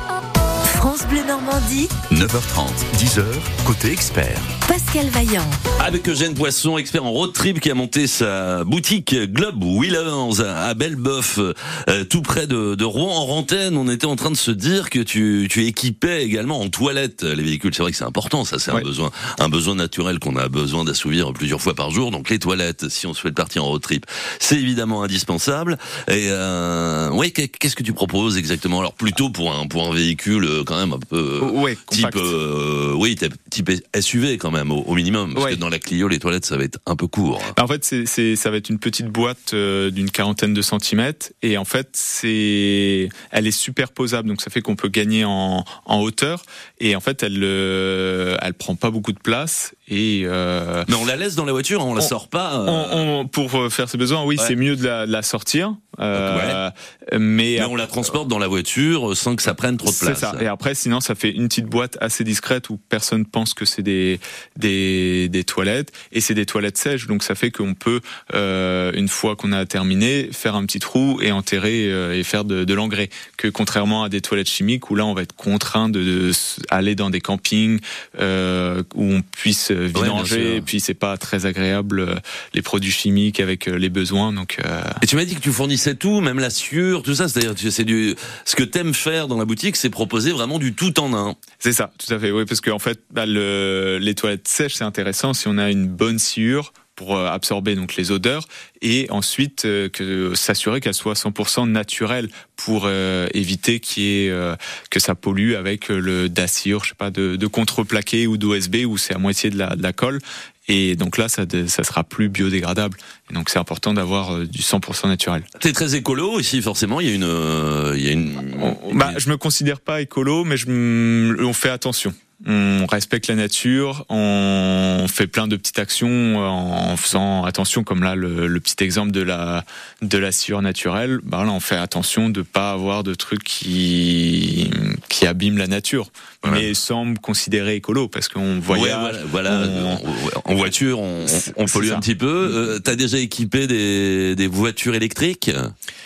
France Bleu Normandie, 9h30, 10h, côté expert. Pascal Vaillant. Avec Eugène Poisson, expert en road trip, qui a monté sa boutique Globe Wheelers à Belbeuf, euh, tout près de, de Rouen. En Rantaine, on était en train de se dire que tu, tu équipais également en toilette les véhicules. C'est vrai que c'est important, ça c'est un besoin, un besoin naturel qu'on a besoin d'assouvir plusieurs fois par jour. Donc les toilettes, si on souhaite partir en road trip, c'est évidemment indispensable. Et euh, ouais, qu'est- qu'est-ce que tu proposes exactement? Alors plutôt pour un pour un véhicule euh, quand même un peu euh, Ouais, type euh, oui type SUV quand même au, au minimum parce Ouais. que dans la Clio les toilettes ça va être un peu court. Bah, En fait, c'est, ça va être une petite boîte euh, d'une quarantaine de centimètres et en fait, c'est, elle est superposable, donc ça fait qu'on peut gagner en, en hauteur et en fait, elle, euh, elle prend pas beaucoup de place et euh, Mais on la laisse dans la voiture, on la On- sort pas. euh, on- on- pour faire ses besoins, oui, Ouais. c'est mieux de la, de la sortir, euh, mais, mais on la transporte dans la voiture sans que ça prenne trop de C'est place. ça. Et après, sinon, ça fait une petite boîte assez discrète où personne pense que c'est des, des des toilettes et c'est des toilettes sèches. Donc ça fait qu'on peut, euh, une fois qu'on a terminé, faire un petit trou et enterrer euh, et faire de, de l'engrais. Que contrairement à des toilettes chimiques où là, on va être contraint de, aller dans des campings euh, où on puisse vidanger. sûr. et puis c'est pas très agréable les produits chimiques avec les besoins. Donc Et tu m'as dit que tu fournissais tout, même la sciure, tout ça. C'est-à-dire, c'est du. Ce que t'aimes faire dans la boutique, c'est proposer vraiment du tout en un. C'est ça, tout à fait. Oui, parce qu'en fait, bah, le, les toilettes sèches, c'est intéressant si on a une bonne sciure pour euh, absorber donc les odeurs et ensuite euh, que s'assurer qu'elle soit 100% naturelle pour euh, éviter que ça pollue avec le d'acire, je sais pas, de, de contreplaqué ou d'OSB où c'est à moitié de la colle. Et donc là, ça, ça sera plus biodégradable. Et donc c'est important d'avoir euh, du 100% naturel. T'es très écolo ici, forcément. Il y a une. euh, Il y a une. Bah, je me considère pas écolo, mais je, on fait attention. On respecte la nature, on fait plein de petites actions en faisant attention, comme là le, le petit exemple de la de la sciure naturelle. Bah là, on fait attention de pas avoir de trucs qui qui abîment la nature, Ouais. mais sans me considérer écolo parce qu'on Ouais, voyage. voilà, voilà. on- En, voiture, on, on, pollue un petit peu. Euh, T'as déjà équipé des, des voitures électriques?